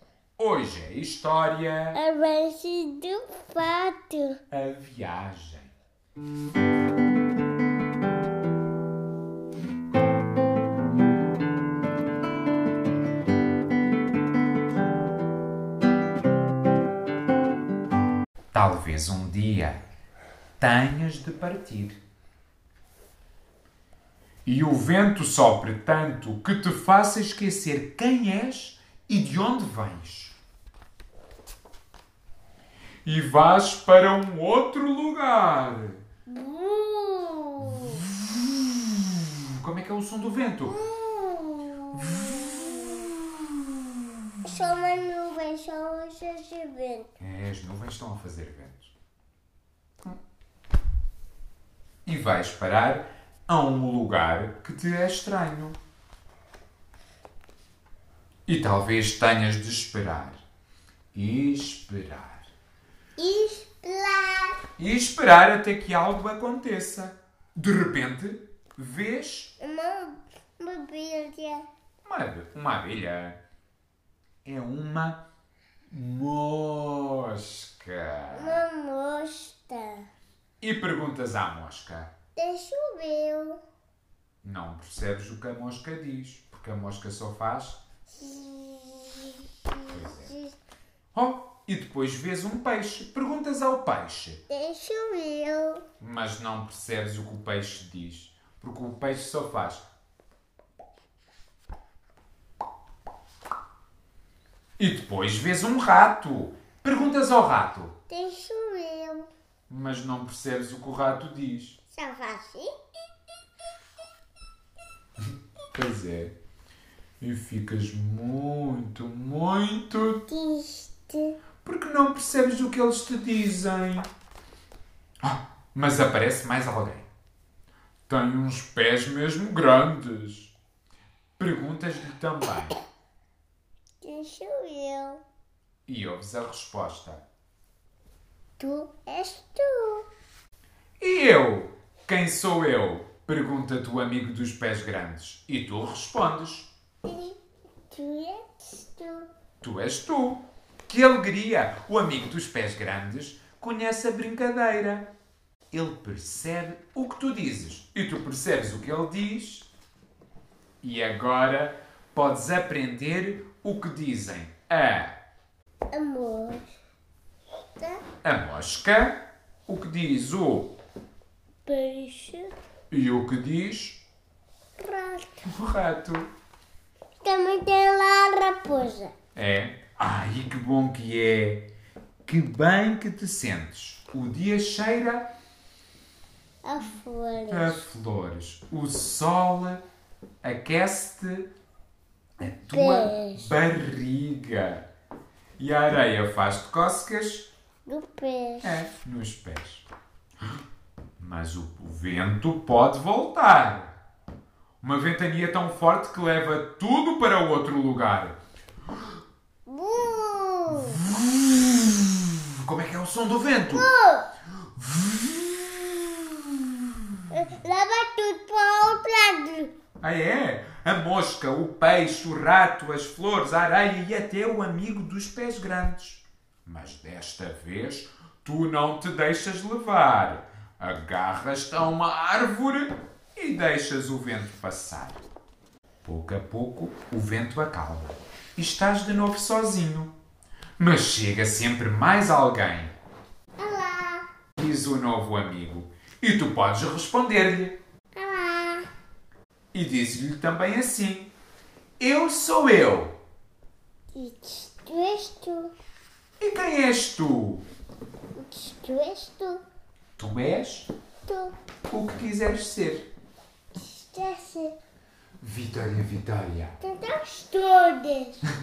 hoje é história A vence do fato. a viagem. Talvez um dia tenhas de partir. E o vento sopre tanto que te faça esquecer quem és e de onde vens. E vais para um outro lugar. Bum. Como é que é o som do vento? Só uma nuvem, só um vento. É, as nuvens estão a fazer vento. E vais parar a um lugar que te é estranho. E talvez tenhas de esperar. E esperar. Esplar. E esperar até que algo aconteça. De repente, vês é Uma mobília. uma, ab- uma abelha. É uma mosca. Uma mosca. E perguntas à mosca. Deixa o meu. Não percebes o que a mosca diz, porque a mosca só faz oh, e depois vês um peixe, perguntas ao peixe, Deixa o meu. mas não percebes o que o peixe diz, porque o peixe só faz. E depois vês um rato, perguntas ao rato, Deixa o meu. mas não percebes o que o rato diz. Só faz assim? Pois é. E ficas muito, muito Triste. porque não percebes o que eles te dizem. Ah, mas aparece mais alguém. Tem uns pés mesmo grandes. Perguntas-lhe também Deixa o meu. e ouves a resposta. Tu és tu. E eu? Quem sou eu? Pergunta-te o amigo dos pés grandes. E tu respondes. Tu és tu. Tu és tu. Que alegria! O amigo dos pés grandes conhece a brincadeira. Ele percebe o que tu dizes e tu percebes o que ele diz. E agora podes aprender o que dizem a, Amor. Tá? a mosca, o que diz o Peixe. e o que diz Prato. o rato. Também tem lá a raposa. É. Ai, que bom que é! Que bem que te sentes. O dia cheira A folha. a flores. O sol aquece-te a tua Pés. barriga. E a areia faz-te cócegas Do peixe. é, nos pés. Mas o o vento pode voltar. Uma ventania tão forte que leva tudo para outro lugar. Buu. Como é que é o som do vento? Leva tudo para outro lado. Ah, é? A mosca, o peixe, o rato, as flores, a areia e até o amigo dos pés grandes. Mas desta vez tu não te deixas levar. Agarras-te a uma árvore e deixas o vento passar. Pouco a pouco o vento acalma e estás de novo sozinho. Mas chega sempre mais alguém, Olá. diz o novo amigo, e tu podes responder-lhe Olá. e diz-lhe também assim: Eu sou eu. E tu és tu. E quem és tu? E tu és tu. Tu és Tu. o que quiseres ser. Esquece. Vitória, Vitória. Tentamos todas.